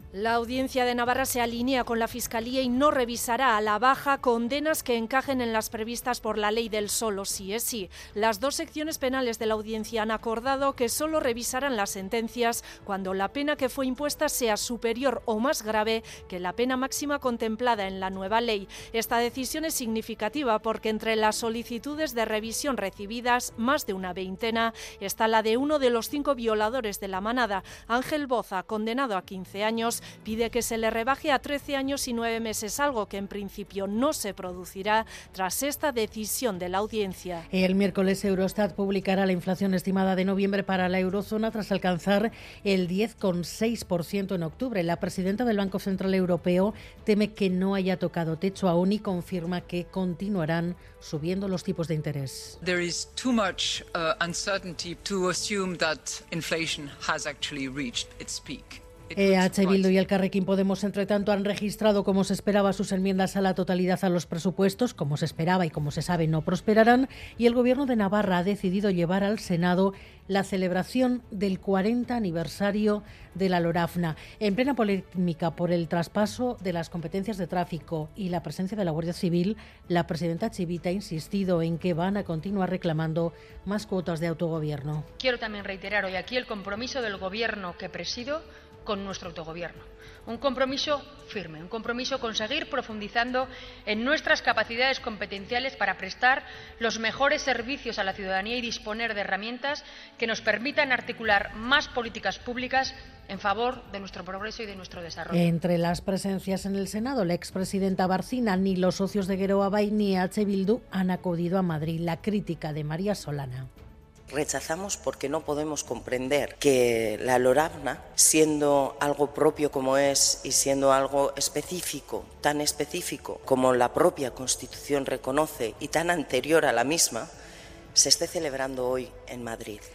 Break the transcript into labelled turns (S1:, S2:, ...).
S1: La audiencia de Navarra se alinea con la Fiscalía y no revisará a la baja condenas que encajen en las previstas por la ley del solo sí es sí. Las dos secciones penales de la audiencia han acordado que solo revisarán las sentencias cuando la pena que fue impuesta sea superior o más grave que la pena máxima contemplada en la nueva ley. Esta decisión es significativa porque entre las solicitudes de revisión recibidas, más de una veintena, está la de uno de los cinco violadores de la manada, Ángel Boza, condenado a 15 años pide que se le rebaje a 13 años y 9 meses, algo que en principio no se producirá tras esta decisión de la audiencia.
S2: El miércoles Eurostat publicará la inflación estimada de noviembre para la eurozona tras alcanzar el 10,6% en octubre. La presidenta del Banco Central Europeo teme que no haya tocado techo aún y confirma que continuarán subiendo los tipos de interés.
S3: There is too much uh, uncertainty to assume that inflation has actually reached its peak.
S2: EH Bildu y el Carrequín Podemos, entre tanto, han registrado, como se esperaba, sus enmiendas a la totalidad a los presupuestos, como se esperaba y como se sabe no prosperarán, y el Gobierno de Navarra ha decidido llevar al Senado la celebración del 40 aniversario de la Lorafna. En plena polémica por el traspaso de las competencias de tráfico y la presencia de la Guardia Civil, la presidenta Chivita ha insistido en que van a continuar reclamando más cuotas de autogobierno.
S4: Quiero también reiterar hoy aquí el compromiso del Gobierno que presido con nuestro autogobierno. Un compromiso firme, un compromiso con seguir profundizando en nuestras capacidades competenciales para prestar los mejores servicios a la ciudadanía y disponer de herramientas que nos permitan articular más políticas públicas en favor de nuestro progreso y de nuestro desarrollo.
S2: Entre las presencias en el Senado, la expresidenta Barcina ni los socios de Geroa Bay ni H. Bildu han acudido a Madrid. La crítica de María Solana
S5: rechazamos porque no podemos comprender que la Lorabna, siendo algo propio como es y siendo algo específico, tan específico como la propia Constitución reconoce y tan anterior a la misma, se esté celebrando hoy en Madrid.